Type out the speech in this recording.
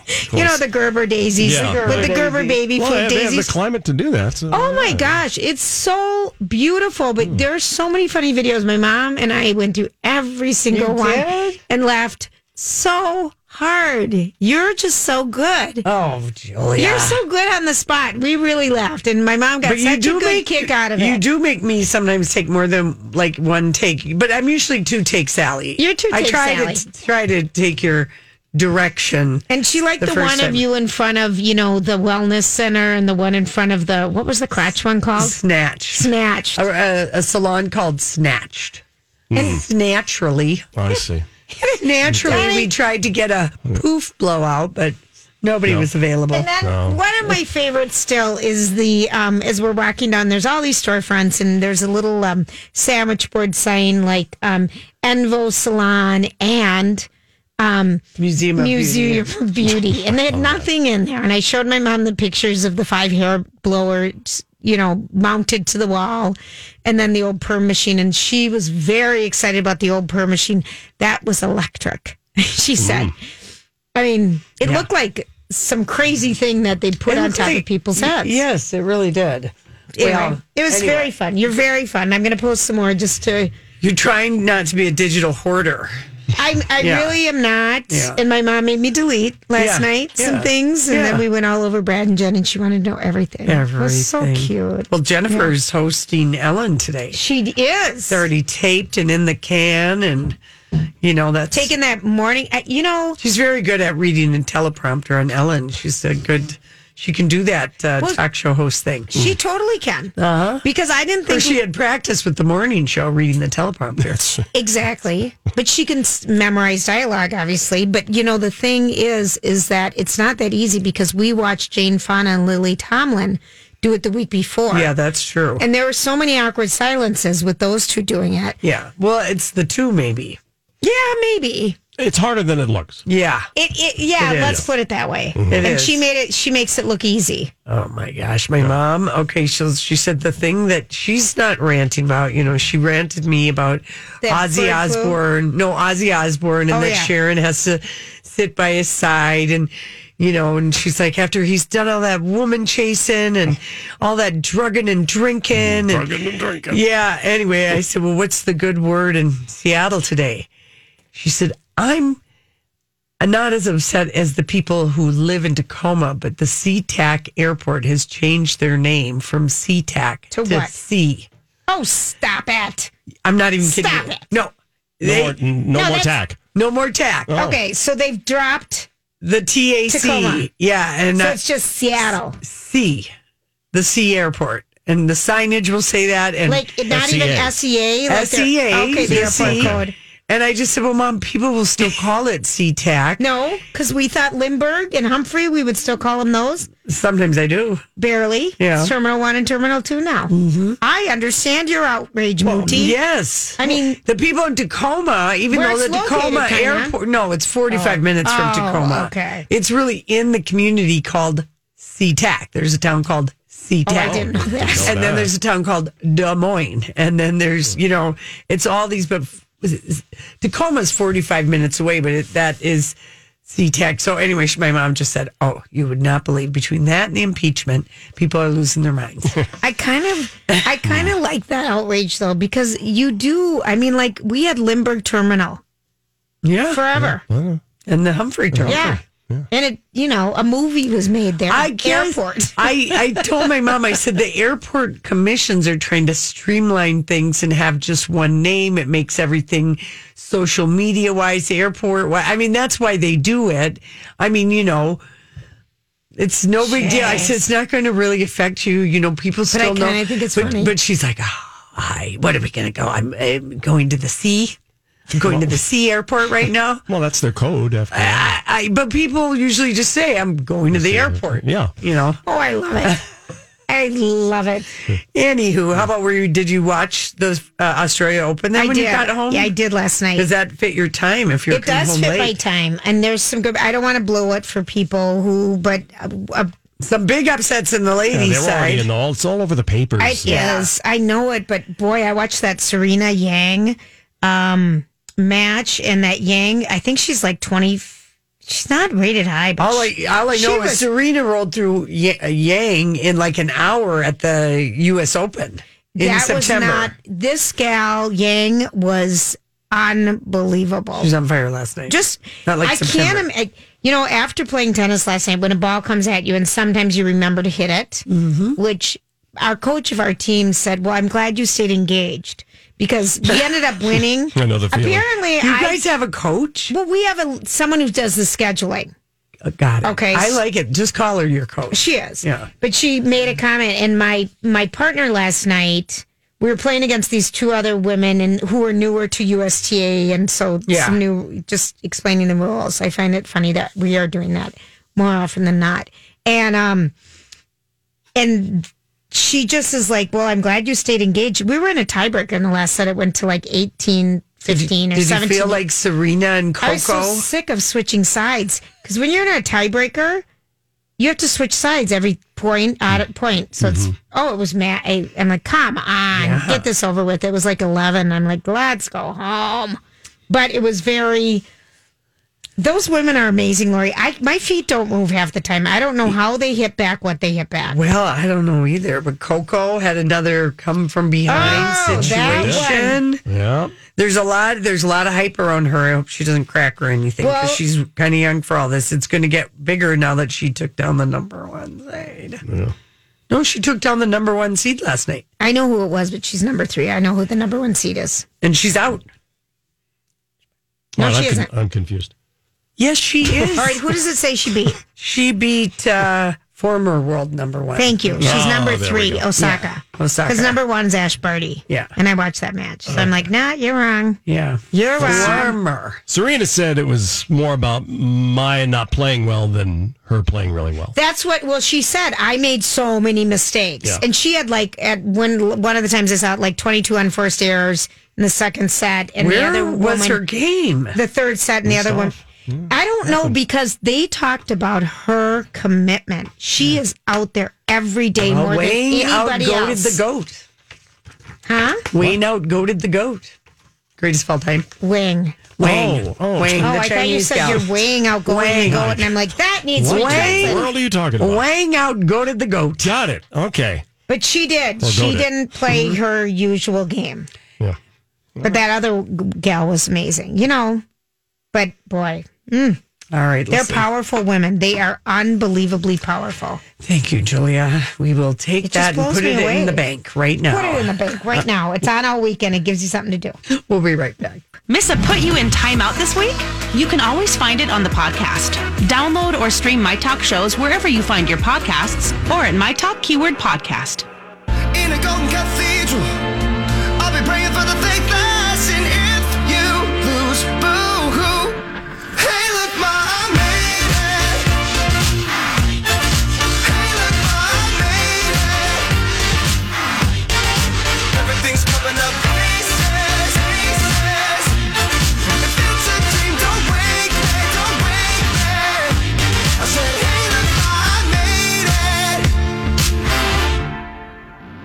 you know the Gerber daisies Yeah. The Gerber with the Gerber daisies. baby well, food they, they have the daisies. climate to do that. so- Oh my gosh, it's so beautiful. Hmm. But there are so many funny videos. My mom and I went through every single You one did? and laughed so hard. You're just so good. oh, Julia. You're so good on the spot. We really laughed, and my mom got but you such do a good make kick out of You it. do make me sometimes take more than like one take, but I'm usually two take Sally. You're two I take try Sally. to try to take your direction. And she liked The the, first one time. of you in front of you know the wellness center, and the one in front of the what was the crotch one called? Snatch. Snatched. a, a, a salon called Snatched. And naturally, Oh, I see. naturally, we tried to get a poof blowout, but nobody was available. And then one of my favorites still is the um, as we're walking down. There's all these storefronts, and there's a little um, sandwich board sign like um, Envo Salon and um, Museum Oh, of Beauty. Museum of Beauty, and they had nothing in there. And I showed my mom the pictures of the five hair blowers, you know, mounted to the wall, and then the old perm machine. And she was very excited about the old perm machine. That was electric, she said. I mean, it looked like some crazy thing that they put It on looked top like- of people's heads. Yes, it really did. Anyway, Well, it was anyway. very fun. You're very fun. I'm going to post some more just to. You're trying not to be a digital hoarder. I, I Yeah. really am not. Yeah. And my mom made me delete last Yeah. night some Yeah. things. And Yeah. then we went all over Brad and Jen, and she wanted to know everything. It was so Everything. cute. Well, Jennifer's hosting Ellen today. She is. It's already taped and in the can, and you know that's Taking that morning, I- you know, She's very good at reading the teleprompter on Ellen. She's a good. she can do that uh, Well- talk show host thing. She totally can. Uh-huh. Because I didn't Or think she had practice with the morning show reading the teleprompter. Exactly. But she can s- memorize dialogue, obviously. But, you know, the thing is, is that it's not that easy because we watched Jane Fonda and Lily Tomlin do it the week before. yeah, that's true. And there were so many awkward silences with those two doing it. yeah. Well, it's the two maybe. Yeah, maybe. It's harder than it looks. Yeah. It, it yeah, It is. Mm-hmm. let's put it that way. and is. she made it she makes it look easy. Oh my gosh, my mom. Okay, so she said the thing that she's not ranting about. You know, she ranted me about That Ozzy bird flu? Osbourne. No, Ozzy Osbourne, and Oh, that yeah. Sharon has to sit by his side, and you know, and she's like, after he's done all that woman chasing and all that drugging and drinking, and yeah. Anyway, I said, well, what's the good word in Seattle today? She said, I'm not as upset as the people who live in Tacoma, but the SeaTac airport has changed their name from SeaTac To to, what? C. Oh, stop it. I'm not even kidding. Stop you. it. No, No they, more, Oh. n- no No, more that's- tack. no more TAC. Okay, so they've dropped The TAC. Tacoma. Yeah, and so not it's just Seattle. C, the C airport, and the signage will say that. And Like not E SEA. even SEA. Like they're- SEA, Okay, the the airport C. code. and I just said, well, mom, people will still call it SeaTac. No, because we thought Lindbergh and Humphrey, we would still call them those. sometimes I do. Barely. Yeah. It's Terminal 1 and Terminal 2 now. Mm-hmm. I understand your outrage, Mooty. Yes. I mean- the people in Tacoma, even Where though the it's located, Tacoma kinda. airport, no, it's 45 minutes from Oh, Tacoma. okay. It's really in the community called SeaTac. There's a town called SeaTac. Oh, I didn't know that. Hmm. And then there's a town called Des Moines. And then there's, you know, it's all these, but was it- Tacoma's 45 minutes away, but it, that is SeaTac. So anyway, she- my mom just said, oh, you would not believe between that and the impeachment, people are losing their minds. I kind of, I kind of like that outrage though, because you do. I mean, like we had Lindbergh Terminal yeah. forever. And the Humphrey Terminal. Yeah. And it, you know, a movie was made there. Oh, I can't. Airport. I, I told my mom, I said, the airport commissions are trying to streamline things and have just one name. It makes everything social media wise, airport. wi- I mean, that's why they do it. I mean, you know, it's no big deal. I said, it's not going to really affect you. You know, people I still know. kinda think it's but, funny. but she's like, oh, hi, what are we going to go? I'm, i going to the sea. I'm going to the sea airport right now. Well, that's their code. After I, I, but people usually just say, I'm going to the airport. Yeah. You know? oh, I love it. I love it. Anywho, how about were you? Did you watch the uh, Australia Open then I when did. you got home? Yeah, I did last night. Does that fit your time if you're it coming does home fit late? my time, and there's some good. I don't want to blow it for people who, but uh, uh, Some big upsets in the Yeah, ladies' they were already side. in all. It's all over the papers. it is. I know it, but boy, I watched that Serena Yang um, match, and that Yang. I think she's like twenty. She's not rated high, but all I, all I she know is was- Serena rolled through Y- Yang in like an hour at the U.S. Open in that September. was not. This gal Yang was unbelievable. she was on fire last night. just Not like I September. can't. im- I, you know, after playing tennis last night, when a ball comes at you, and sometimes you remember to hit it, Mm-hmm. which our coach of our team said, "Well, I'm glad you stayed engaged because we ended up winning." I know the feeling. Apparently, you I, guys have a coach? well, we have a someone who does the scheduling. Uh, Got it. Okay. I like it. Just call her your coach. She is. Yeah. But she made a comment, and my my partner last night. We were playing against these two other women and who were newer to USTA, and so Yeah. some new just explaining the rules. I find it funny that we are doing that more often than not. And um, and she just is like, "Well, I'm glad you stayed engaged." We were in a tiebreaker in the last set. It went to like 18, 15 or Did you 17. feel like Serena and I Coco? was so sick of switching sides because when you're in a tiebreaker, you have to switch sides every point out of point. So it's oh, it was Matt. I, I'm like, come on, get this over with. It was like eleven. I'm like, let's go home. But it was very. Those women are amazing, Lori. I my feet don't move half the time. I don't know how they hit back what they hit back. Well, I don't know either, but Coco had another come from behind Oh, that situation. Yeah. There's a lot. There's a lot of hype around her. I hope she doesn't crack or anything because Well- she's kind of young for all this. It's going to get bigger now that she took down the number one seed. No, she took down the number one seed last night, I know who it was, but she's number three. I know who the number one seed is. and she's out. No, Well, she I'm, con- isn't. I'm confused. Yes, she is. All right, who does it say she beat? She beat uh, former world number one. Thank you. She's Oh, number there we three, go. Osaka. Yeah, Osaka. Because number one's Ash Barty. Yeah. And I watched that match. So I'm like, nah, you're wrong. Yeah. You're wrong. Former. Serena said it was more about Maya not playing well than her playing really well. That's what, well, she said, I made so many mistakes. Yeah. And she had like, at one, one of the times I saw it, like 22 unforced errors in the second set. And the Where other was woman, her game? the third set and the other one. I don't know because they talked about her commitment. Hmm. She is out there every day more than Wayne anybody outgoated else. Uh, the goat. huh? Wayne outgoated the goat. Greatest of all time. Wing. Wang. Oh, oh. Wang, Oh, the I thought you Chinese said gal. you're weighing out going Weighing. and going, and I'm like, that needs to be Weighing. translated. world are you talking about? Wang outgoated the goat. Got it. Okay. But she did. Or she goaded. didn't play Mm-hmm. her usual game. Yeah. But that other g- gal was amazing, you know. But boy, All right. they're listen. powerful women. They are unbelievably powerful. Thank you, Julia. We will take It just that and blows put it me away. in the bank right now. Put it in the bank right now. It's on all weekend. It gives you something to do. We'll be right back. Missa put you in timeout this week? You can always find it on the podcast. Download or stream My Talk shows wherever you find your podcasts or at My Talk Keyword Podcast. in a golden cathedral. I'll be praying for the fake glass, and if you lose, boo hoo. Hey, look, ma, I made it. Hey, look, ma, I made it. Everything's coming up. pieces, pieces. If it's a dream, don't wake me, don't wake me. I said, hey, look, ma, I made it.